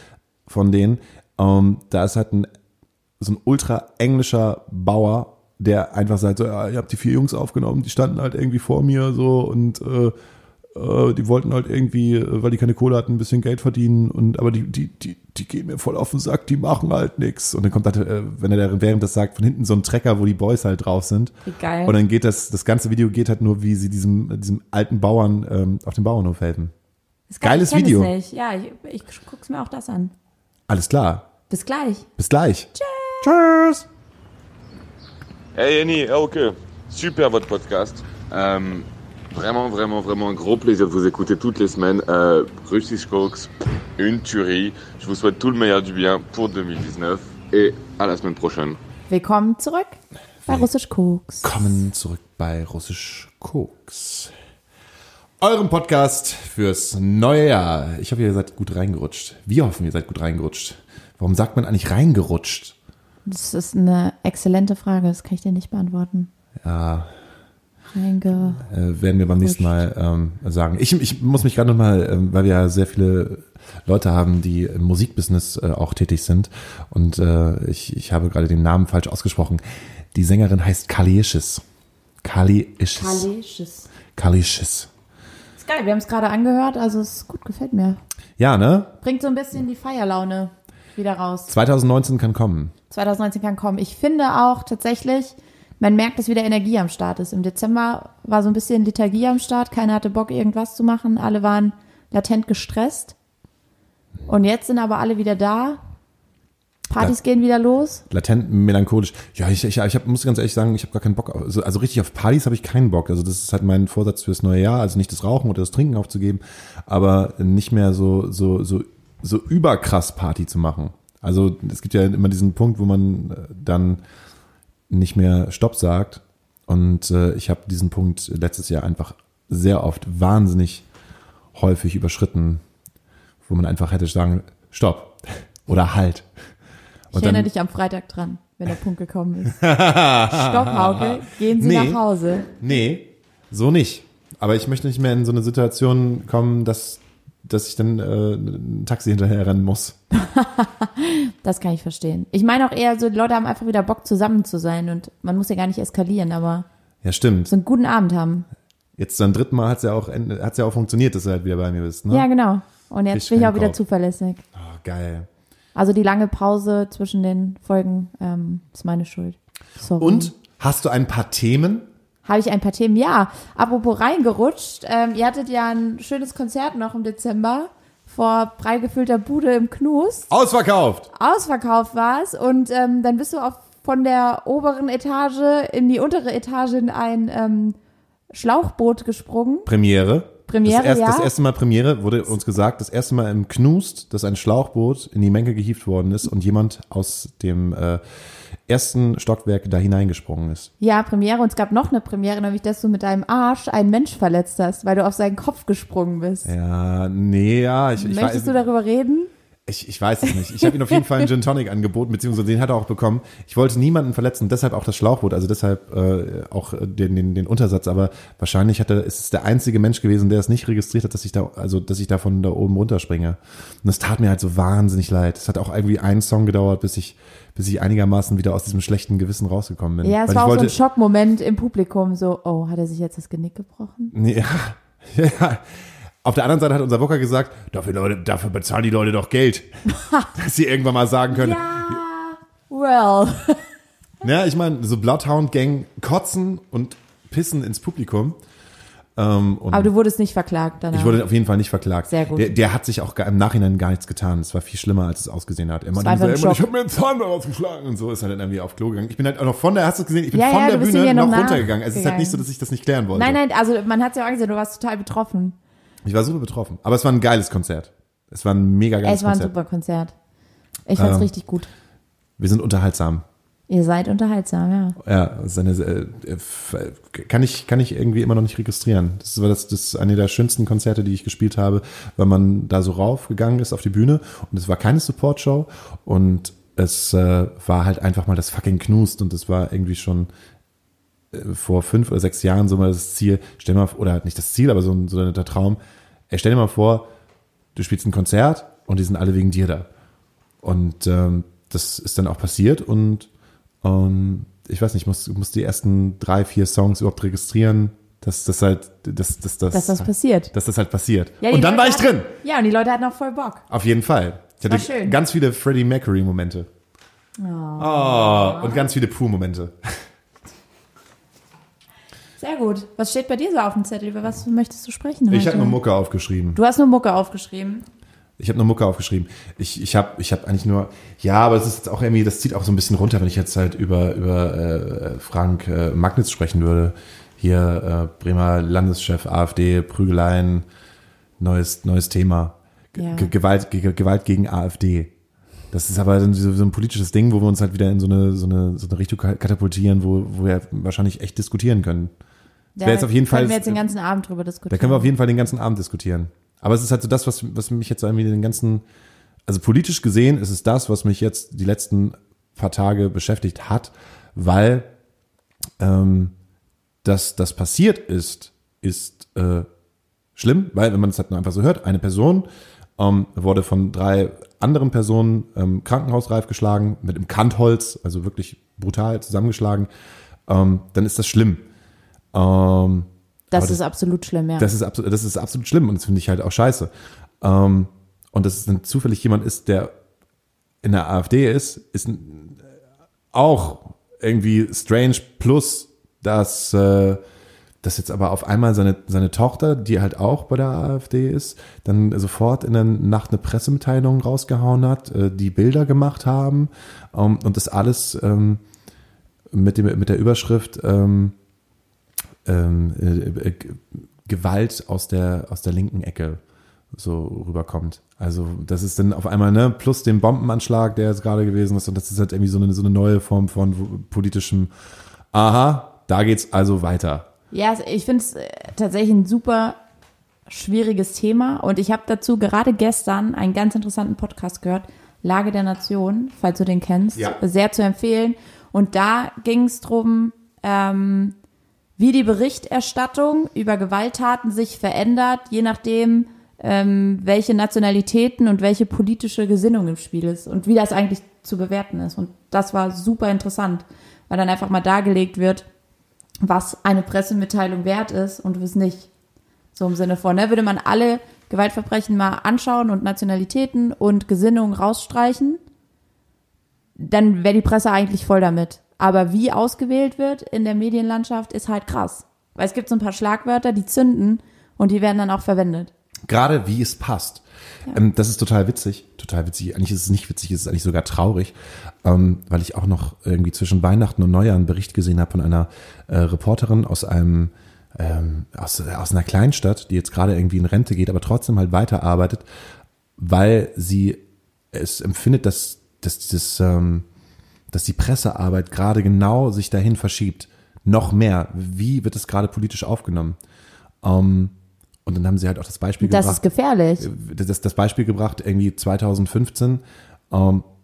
von denen. Ähm, da ist halt ein, so ein ultra englischer Bauer, der einfach sagt, so, ja, ich habe die vier Jungs aufgenommen, die standen halt irgendwie vor mir so und äh, äh, die wollten halt irgendwie, äh, weil die keine Kohle hatten, ein bisschen Geld verdienen und aber die, die, die, die gehen mir voll auf den Sack, die machen halt nichts. Und dann kommt halt, äh, wenn er da während das sagt, von hinten so ein Trecker, wo die Boys halt drauf sind. Wie geil. Und dann geht das, das ganze Video geht halt nur, wie sie diesem, diesem alten Bauern ähm, auf dem Bauernhof helfen. Ist geil, Geiles ich kenn Video. Es nicht. Ja, ich, ich guck's mir auch das an. Alles klar. Bis gleich. Bis gleich. Tschüss. Hey Jenny, Elke, super votre podcast. Euh, vraiment, vraiment, vraiment un gros plaisir de vous écouter toutes les semaines. Euh, Rusty Cox, une tuerie. Je vous souhaite tout le meilleur du bien pour 2019 et à la semaine prochaine. Willkommen zurück bei Russisch Koks. Kommen zurück bei Russisch Koks. Eurem Podcast fürs neue Jahr. Ich hoffe, ihr seid gut reingerutscht. Wir hoffen, ihr seid gut reingerutscht. Warum sagt man eigentlich reingerutscht? Das ist eine exzellente Frage, das kann ich dir nicht beantworten. Ja, Reinge. äh, werden wir beim nächsten Mal ähm, sagen. Ich, ich muss mich gerade nochmal, ähm, weil wir ja sehr viele Leute haben, die im Musikbusiness äh, auch tätig sind und äh, ich, ich habe gerade den Namen falsch ausgesprochen. Die Sängerin heißt Kali Ischis. Kali Ischis. Kalisches. Kali Ischis. Ist geil, wir haben es gerade angehört, also es ist gut, gefällt mir. Ja, ne? Bringt so ein bisschen die Feierlaune wieder raus. 2019 kann kommen. 2019 kann kommen. Ich finde auch tatsächlich, man merkt, dass wieder Energie am Start ist. Im Dezember war so ein bisschen Lethargie am Start, keiner hatte Bock, irgendwas zu machen, alle waren latent gestresst. Und jetzt sind aber alle wieder da. Partys gehen wieder los. Latent melancholisch. Ja, ich, ich, ich hab, muss ganz ehrlich sagen, ich habe gar keinen Bock. Auf, also, also richtig auf Partys habe ich keinen Bock. Also das ist halt mein Vorsatz fürs neue Jahr. Also nicht das Rauchen oder das Trinken aufzugeben, aber nicht mehr so so so so überkrass Party zu machen. Also es gibt ja immer diesen Punkt, wo man äh, dann nicht mehr Stopp sagt. Und äh, ich habe diesen Punkt letztes Jahr einfach sehr oft wahnsinnig häufig überschritten, wo man einfach hätte sagen Stopp oder Halt. Ich erinnere dich am Freitag dran, wenn der Punkt gekommen ist. Stopp, Hauke, gehen Sie Nee. nach Hause. Nee, So nicht. Aber ich möchte nicht mehr in so eine Situation kommen, dass, dass ich dann äh, ein Taxi hinterher rennen muss. Das kann ich verstehen. Ich meine auch eher so, die Leute haben einfach wieder Bock zusammen zu sein und man muss ja gar nicht eskalieren, aber Ja, stimmt. so einen guten Abend haben. Jetzt dann dritten Mal hat's ja auch hat's ja auch funktioniert, dass du halt wieder bei mir bist. Ne? Ja, genau. Und jetzt Ich bin ich kann auch wieder kaum. zuverlässig. Oh, geil. Also die lange Pause zwischen den Folgen ähm, ist meine Schuld. Sorry. Und hast du ein paar Themen? Habe ich ein paar Themen? Ja. Apropos reingerutscht. Ähm, ihr hattet ja ein schönes Konzert noch im Dezember vor prall gefüllter Bude im Knus. Ausverkauft. Ausverkauft war es und ähm, dann bist du auf, von der oberen Etage in die untere Etage in ein ähm, Schlauchboot gesprungen. Premiere. Premiere, das, erst, ja. das erste Mal Premiere wurde uns gesagt, das erste Mal im Knust, dass ein Schlauchboot in die Menge gehievt worden ist und jemand aus dem äh, ersten Stockwerk da hineingesprungen ist. Ja, Premiere. Und es gab noch eine Premiere, nämlich, dass du mit deinem Arsch einen Mensch verletzt hast, weil du auf seinen Kopf gesprungen bist. Ja, nee, ja, ich, ich, Möchtest weiß, du darüber reden? ich, ich weiß es nicht. Ich habe ihm auf jeden Fall einen Gin Tonic angeboten, beziehungsweise den hat er auch bekommen. Ich wollte niemanden verletzen, deshalb auch das Schlauchboot, also deshalb äh, auch den, den, den Untersatz, aber wahrscheinlich hat er, ist es der einzige Mensch gewesen, der es nicht registriert hat, dass ich da, also dass ich da von da oben runterspringe. Und das tat mir halt so wahnsinnig leid. Es hat auch irgendwie einen Song gedauert, bis ich, bis ich einigermaßen wieder aus diesem schlechten Gewissen rausgekommen bin. Ja, es war Weil ich auch wollte, so ein Schockmoment im Publikum, so, oh, hat er sich jetzt das Genick gebrochen? Nee, Ja, ja. Auf der anderen Seite hat unser Booker gesagt, dafür, Leute, dafür bezahlen die Leute doch Geld, dass sie irgendwann mal sagen können. Ja, Ja, well. ich meine, so Bloodhound-Gang kotzen und pissen ins Publikum. Ähm, und Aber du wurdest nicht verklagt danach. ich wurde auf jeden Fall nicht verklagt. Sehr gut. Der, der hat sich auch gar- im Nachhinein gar nichts getan. Es war viel schlimmer, als es ausgesehen hat. Immer war dann so, einfach ein irgendwann, Schock. ich habe mir einen Zahn daraus geschlagen und so ist er dann irgendwie auf Klo gegangen. Ich bin halt auch noch von der, hast du es gesehen, ich bin Ja, von ja, der du bist ihm Bühne ja noch noch nach- runtergegangen. Es ist halt gegangen. nicht so, dass ich das nicht klären wollte. nein, nein, also man hat ja auch angesehen, du warst total betroffen. Ich war super betroffen. Aber es war ein geiles Konzert. Es war ein mega geiles es war ein Konzert. super Konzert. Ich fand's Ähm. richtig gut. Wir sind unterhaltsam. Ihr seid unterhaltsam, ja. Ja, das ist eine, äh, f- äh, kann ich kann ich irgendwie immer noch nicht registrieren. Das war das, das ist eine der schönsten Konzerte, die ich gespielt habe, weil man da so raufgegangen ist auf die Bühne und es war keine Support-Show und es äh, war halt einfach mal das fucking Knust und das war irgendwie schon äh, vor fünf oder sechs Jahren so mal das Ziel, stell mal, oder nicht das Ziel, aber so, ein- so der Traum, ey, stell dir mal vor, du spielst ein Konzert und die sind alle wegen dir da. Und ähm, das ist dann auch passiert und ähm, ich weiß nicht, ich muss, muss die ersten drei, vier Songs überhaupt registrieren, dass das halt, dass, dass, dass, Dass das passiert. Dass das halt passiert. ja die und dann Leute war ich hatten- drin. Ja, und die Leute hatten auch voll Bock. Auf jeden Fall. Ich War hatte schön. ganz viele Freddie Mercury-Momente. Oh. Und ganz viele Pooh-Momente. Sehr gut. Was steht bei dir so auf dem Zettel? Über was möchtest du sprechen heute? Ich habe nur Mucke aufgeschrieben. du hast nur Mucke aufgeschrieben. Ich habe nur Mucke aufgeschrieben. Ich, ich habe ich hab eigentlich nur, ja, aber es ist jetzt auch irgendwie, das zieht auch so ein bisschen runter, wenn ich jetzt halt über, über äh, Frank äh, Magnitz sprechen würde. Hier äh, Bremer Landeschef, AfD, Prügeleien, neues, neues Thema. G Ja. Ge- Gewalt, Ge Ge- Gewalt gegen AfD. Das ist aber dann so so ein politisches Ding, wo wir uns halt wieder in so eine, so eine, so eine Richtung ka- katapultieren, wo, wo wir wahrscheinlich echt diskutieren können. Da Wäre jetzt auf jeden Fall- Können wir jetzt den ganzen Abend drüber diskutieren. Da können wir auf jeden Fall den ganzen Abend diskutieren. Aber es ist halt so das, was, was mich jetzt so irgendwie den ganzen, also politisch gesehen ist es das, was mich jetzt die letzten paar Tage beschäftigt hat, weil ähm, dass das passiert ist, ist äh, schlimm, weil wenn man es halt nur einfach so hört, eine Person ähm, wurde von drei anderen Personen ähm, krankenhausreif geschlagen, mit einem Kantholz, also wirklich brutal zusammengeschlagen, ähm, dann ist das schlimm. Ähm, das, Aber das- ist absolut schlimm, ja. das ist absolut, das ist absolut schlimm und das finde ich halt auch scheiße. Ähm, und dass es dann zufällig jemand ist, der in der AfD ist, ist n- auch irgendwie strange. Plus, dass, äh, dass jetzt aber auf einmal seine, seine Tochter, die halt auch bei der AfD ist, dann sofort in der Nacht eine Pressemitteilung rausgehauen hat, äh, die Bilder gemacht haben ähm, und das alles ähm, mit, dem, mit der Überschrift ähm, ähm, äh, äh, Gewalt aus der, aus der linken Ecke so rüberkommt. Also das ist dann auf einmal, ne, plus den Bombenanschlag, der jetzt gerade gewesen ist, und das ist halt irgendwie so eine, so eine neue Form von wo- politischem Aha, da geht's also weiter. Ja, es- ich finde es tatsächlich ein super schwieriges Thema und ich habe dazu gerade gestern einen ganz interessanten Podcast gehört, Lage der Nation, falls du den kennst, Ja. sehr zu empfehlen. Und da ging es darum, ähm, wie die Berichterstattung über Gewalttaten sich verändert, je nachdem, ähm, welche Nationalitäten und welche politische Gesinnung im Spiel ist und wie das eigentlich zu bewerten ist. Und das war super interessant, weil dann einfach mal dargelegt wird, was eine Pressemitteilung wert ist und was nicht. So im Sinne von, ne, würde man alle Gewaltverbrechen mal anschauen und Nationalitäten und Gesinnungen rausstreichen, dann wäre die Presse eigentlich voll damit. Aber wie ausgewählt wird in der Medienlandschaft ist halt krass. Weil es gibt so ein paar Schlagwörter, die zünden und die werden dann auch verwendet. Gerade wie es passt. Ja. Ähm, das ist total witzig, total witzig. Eigentlich ist es nicht witzig, es ist eigentlich sogar traurig, ähm, weil ich auch noch irgendwie zwischen Weihnachten und Neujahr einen Bericht gesehen habe von einer äh, Reporterin aus einem ähm, aus, aus einer Kleinstadt, die jetzt gerade irgendwie in Rente geht, aber trotzdem halt weiterarbeitet, weil sie es empfindet, dass, dass dieses ähm, dass die Pressearbeit gerade genau sich dahin verschiebt. Noch mehr. Wie wird es gerade politisch aufgenommen? Ähm, und dann haben sie halt auch das Beispiel Das gebracht. ist gefährlich. Äh, Das, das, das Beispiel gebracht, irgendwie 2015. Ähm,